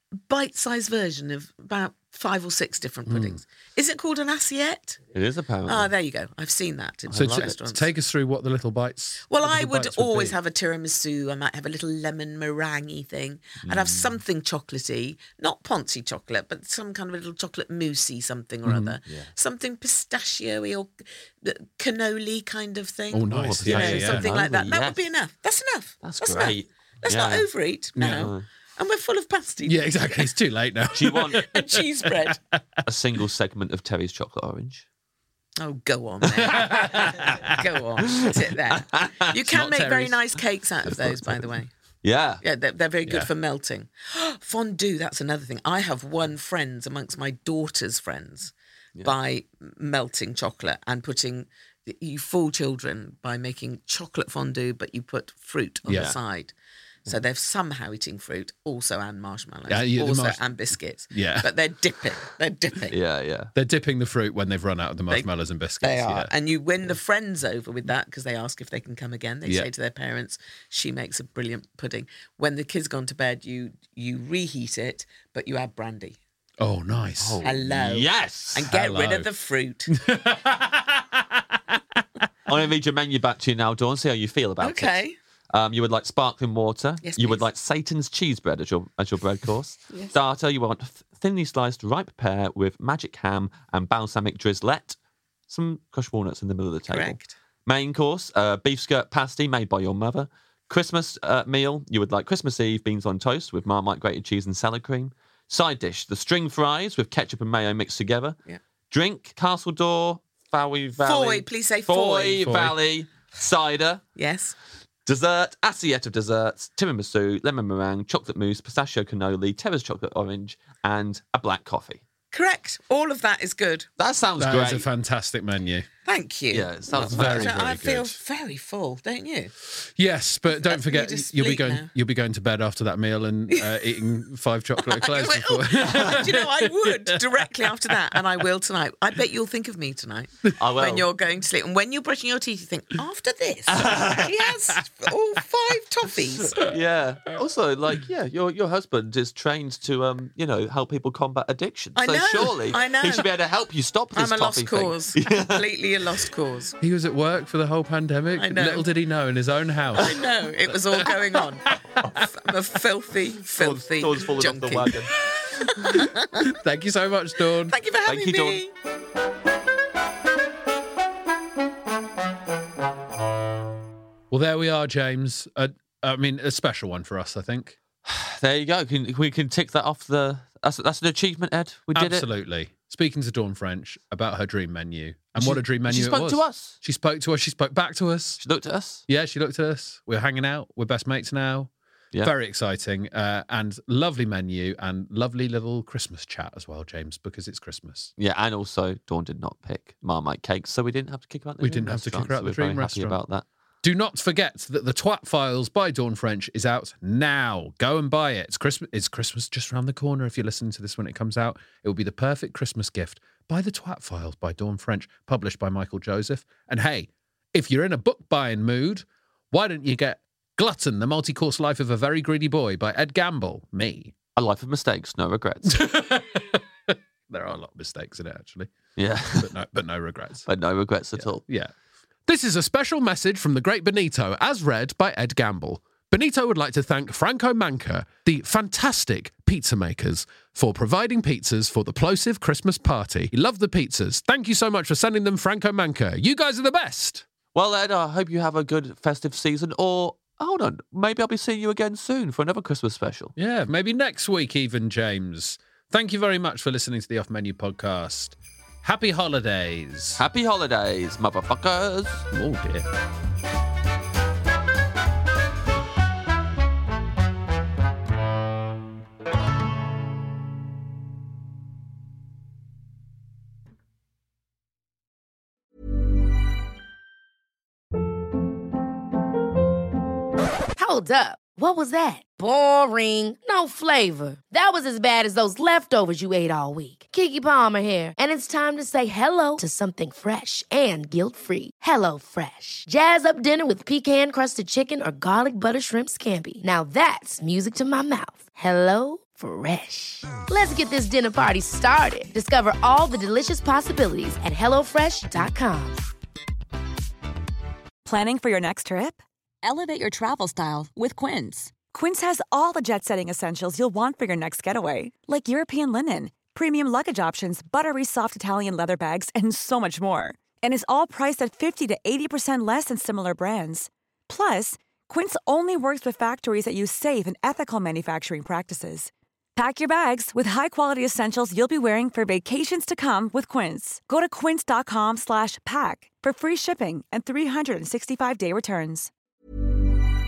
bite-sized version of about five or six Mm. different puddings? Is it called an assiette? It is apparently. Ah, there you go. I've seen that in So some t- restaurants. take us through what the little bites. Well, the I little would bites always be. have a tiramisu. I might have a little lemon meringue thing. I'd Mm. have something chocolatey, not poncy chocolate, but some kind of a little chocolate moussey something or Mm-hmm. other. Something pistachio-y or c- cannoli kind of thing. Oh, nice. Oh, Yeah, You know, yeah, yeah. something like that. Cannoli, That yes. would be enough. That's enough. That's enough. great. Let's not Yeah. overeat now. And we're full of pasty Yeah, exactly. It's too late now. do you want and cheese bread. a single segment of Terry's chocolate orange? Oh, go on, then. go on, sit there. You can not make very Terry's. nice cakes out of those, by the way. Yeah. Yeah, they're, they're very good Yeah. for melting. Fondue, that's another thing. I have won friends amongst my daughter's friends by melting chocolate and putting. You fool children by making chocolate fondue, but you put fruit on the Yeah. Mm. side. So they're somehow eating fruit, also and marshmallows, Yeah, yeah, the also marsh- and biscuits. Yeah. but they're dipping. They're dipping. Yeah. Yeah. They're dipping the fruit when they've run out of the marshmallows and biscuits. They are. yeah. And you win the friends over with that because they ask if they can come again. They Yeah. say to their parents, she makes a brilliant pudding. When the kids gone to bed, you you reheat it, but you add brandy. Oh, nice. Hello. Yes. And get rid Hello. of the fruit. I'm going to read your menu back to you now, Dawn. See how you feel about it. okay. Um, you would like sparkling water. Yes, you would please. like Satan's cheese bread as your as your bread course. Starter, you want th- thinly sliced ripe pear with magic ham and balsamic drizzlet. Some crushed walnuts in the middle of the table. Correct. Main course, uh, beef skirt pasty made by your mother. Christmas uh, meal, you would like Christmas Eve beans on toast with Marmite grated cheese and salad cream. Side dish, the string fries with ketchup and mayo mixed together. Yeah. Drink, Castle Door, Fowie Valley. Foy, please say Foy foy. Valley cider. Yes. Dessert, assiette of desserts, tiramisu, lemon meringue, chocolate mousse, pistachio cannoli, Terra's chocolate orange, and a black coffee. Correct. All of that is good. That sounds That great. is a fantastic menu. Thank you. Yeah, it sounds Very, So very I feel good. very full, don't you? Yes, but don't you forget just you'll be sleep going now. you'll be going to bed after that meal and uh, eating five chocolate eclairs Like, oh, before. do you know, I would directly after that, and I will tonight. I bet you'll think of me tonight I will. when you're going to sleep, and when you're brushing your teeth, you think, after this, she has all five toffees. yeah. Also, like, yeah, your your husband is trained to, um, you know, help people combat addiction. I so know, surely I know. he should be able to help you stop this I'm a lost toffee thing. cause, completely really a lost cause. He was at work for the whole pandemic. I know. Little did he know in his own house. I know it was all going on. I'm a filthy, filthy junkie. Thank you so much, Dawn. Thank you for having Thank you, Dawn. me. Well, there we are, James. Uh, I mean, a special one for us, I think. There you go. Can, we can tick that off the. That's, that's an achievement, Ed. We did it. Absolutely. Speaking to Dawn French about her dream menu and what a dream menu She it spoke was. to us. She spoke to us. She spoke back to us. She looked at us. Yeah, she looked at us. We're hanging out. We're best mates now. Yeah. Very exciting uh, and lovely menu and lovely little Christmas chat as well, James, because it's Christmas. Yeah, and also Dawn did not pick Marmite cakes, so we didn't have to kick her out. The We dream didn't have to kick restaurant, her out so the we're very dream happy restaurant. about that. Do not forget that the Twat Files by Dawn French is out now. Go and buy it. It's Christmas. It's Christmas just around the corner. If you're listening to this when it comes out, it will be the perfect Christmas gift. Buy the Twat Files by Dawn French, published by Michael Joseph. And hey, if you're in a book buying mood, why don't you get Glutton: The Multi-Course Life of a Very Greedy Boy by Ed Gamble? Me. A life of mistakes, no regrets. there are a lot of mistakes in it actually, yeah, but no, but no regrets. but no regrets at all. Yeah. This is a special message from the great Benito, as read by Ed Gamble. Benito would like to thank Franco Manca, the fantastic pizza makers, for providing pizzas for the plosive Christmas party. He loved the pizzas. Thank you so much for sending them, Franco Manca. You guys are the best. Well, Ed, I hope you have a good festive season. Or hold on, maybe I'll be seeing you again soon for another Christmas special. Yeah, maybe next week, even, James. Thank you very much for listening to the Off Menu podcast. Happy holidays. Happy holidays, motherfuckers. oh, dear. Hold up. What was that? Boring. No flavor. That was as bad as those leftovers you ate all week. Kiki Palmer here, and it's time to say hello to something fresh and guilt-free. Hello Fresh. Jazz up dinner with pecan-crusted chicken or garlic butter shrimp scampi. Now that's music to my mouth. Hello Fresh. Let's get this dinner party started. Discover all the delicious possibilities at hellofresh.com. Planning for your next trip? Elevate your travel style with Quince. Quince has all the jet setting essentials you'll want for your next getaway, like European linen, premium luggage options, buttery soft Italian leather bags, and so much more. And is all priced at 50 to 80% less than similar brands. Plus, Quince only works with factories that use safe and ethical manufacturing practices. Pack your bags with high-quality essentials you'll be wearing for vacations to come with Quince. Go to quince.com slash pack for free shipping and 365-day returns.